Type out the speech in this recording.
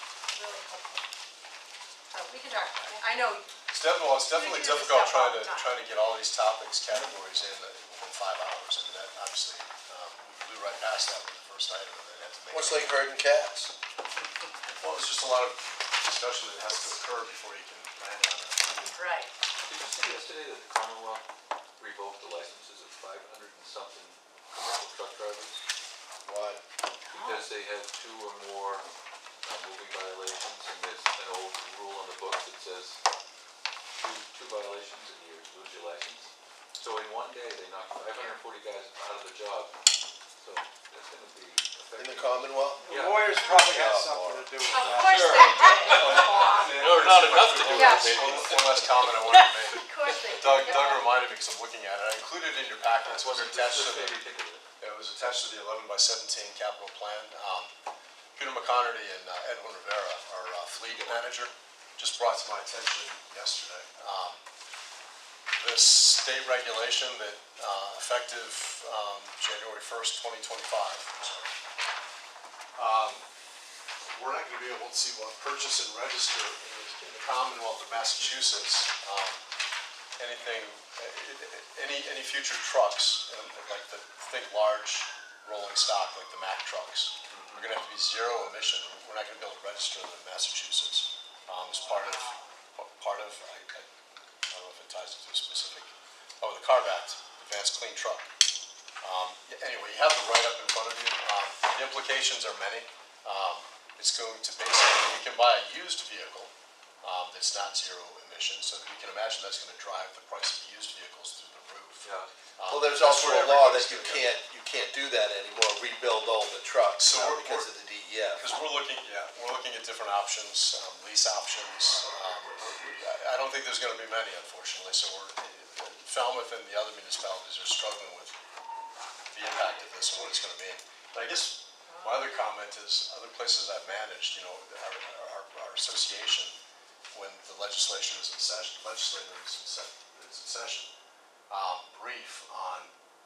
really helpful. So Oh, we can talk about it. I know, It's definitely, well, it's definitely We do this stuff difficult all trying to, the time. trying to get all these topics, categories in uh, within five hours, and that obviously, um, we blew right past that with the first item, and then had to make. Much like herding cats. Well, it's just a lot of discussion that has to occur before you can land on it. right, Did you see yesterday that the Commonwealth revoked the licenses of five hundred and something commercial truck drivers? Why? Because they had two or more uh, moving violations, and there's an old rule on the book that says two, two violations and you lose your license. So in one day, they knocked five hundred and forty guys out of the job, so that's gonna In be the affecting. Commonwealth? Yeah. The lawyers probably had something to do with of that. course they did, No, not enough to do Yeah. One one last comment I wanted to make. of course they did. Doug, Doug reminded me, because I'm looking at it, I included it in your packet, it's what's attached to This is the, gonna be ridiculous. it was attached to the eleven by seventeen capital plan. Um, Peter McConerty and uh, Edwin Rivera, our uh, fleet manager, just brought to my attention yesterday. um, This state regulation that uh, effective um, January first, twenty twenty-five, Um, we're not gonna be able to uh, purchase and register in the- in the Commonwealth of Massachusetts, um, anything, uh, any, any future trucks, um, like the, think large rolling stock, like the Mack trucks, are gonna have to be zero emission, we're not gonna be able to register them in Massachusetts, um, as part of, part of, I, I I don't know if it ties into a specific, oh, the CARB Act, Advanced Clean Truck. Um, yeah, Anyway, you have the write-up in front of you, um, the implications are many. Um, It's going to basically, you can buy a used vehicle um, that's not zero emission, so you can imagine that's gonna drive the price of used vehicles through the roof. Yeah. Um, Well, there's that's also where a law everybody's that you gonna go. can't, you can't do that anymore, rebuild older trucks So now we're- because we're- of the E DEF. Because we're looking, yeah, we're looking at different options, um, lease options. um, I- I don't think there's gonna be many unfortunately, so we're, Falmouth and the other municipalities are struggling with the impact of this and what it's gonna mean. But I guess my other comment is, other places I've managed, you know, our, our, our association, when the legislation is in session, legislator is in se- is in session, um, brief on